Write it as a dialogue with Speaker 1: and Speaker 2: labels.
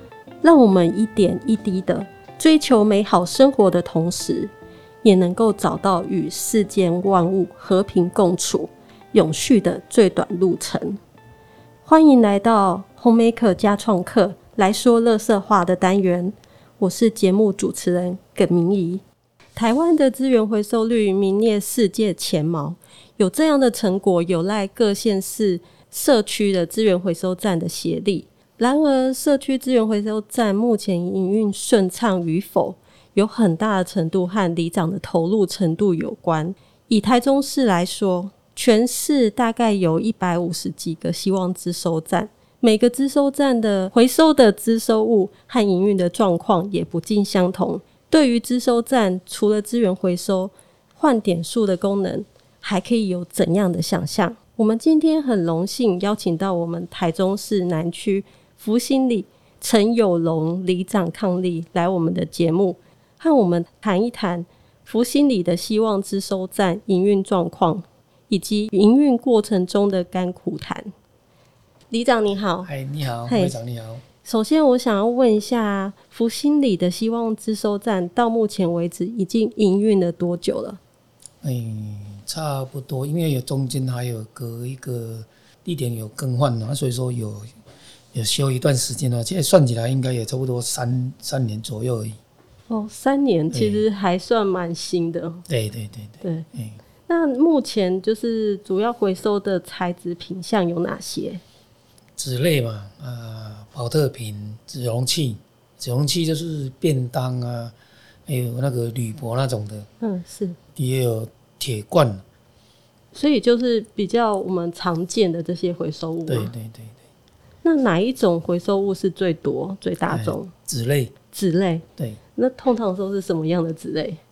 Speaker 1: 让我们一点一滴的追求美好生活的同时，也能够找到与世间万物和平共处、永续的最短路程。欢迎来到 homemaker 家创客来说乐色话的单元，我是节目主持人耿明仪。台湾的资源回收率名列世界前茅，有这样的成果有赖各县市社区的资源回收站的协力。然而，社区资源回收站目前营运顺畅与否，有很大的程度和里长的投入程度有关。以台中市来说，全市大概有一百五十几个希望资收站，每个资收站的回收的资收物和营运的状况也不尽相同。对于资收站，除了资源回收、换点数的功能，还可以有怎样的想象？我们今天很荣幸邀请到我们台中市南区福兴里陈友龙里长伉俪来我们的节目，和我们谈一谈福兴里的希望资收站营运状况，以及营运过程中的甘苦谈。里长你好，
Speaker 2: 嗨，你好，
Speaker 1: 嗨
Speaker 2: 会长你好。
Speaker 1: 首先，我想要问一下，福星里的希望自收站到目前为止已经营运了多久了？
Speaker 2: 嗯，差不多，因为有中间还有隔一个地点有更换啊，所以说有有休一段时间了、现在算起来应该也差不多三三年左右而已。
Speaker 1: 哦，三年，
Speaker 2: 对
Speaker 1: 其实还算蛮新的。
Speaker 2: 对对对对，
Speaker 1: 对，
Speaker 2: 哎、
Speaker 1: 那目前就是主要回收的材质品项有哪些？
Speaker 2: 纸类嘛，啊、保特瓶、纸容器，纸容器就是便当啊，还有那个铝箔那种的，
Speaker 1: 嗯，是，
Speaker 2: 也有铁罐，
Speaker 1: 所以就是比较我们常见的这些回收物。
Speaker 2: 对对，对对，
Speaker 1: 那哪一种回收物是最多、最大众？
Speaker 2: 纸类，
Speaker 1: 纸类，
Speaker 2: 哎对，
Speaker 1: 那通常都是什么样的纸类？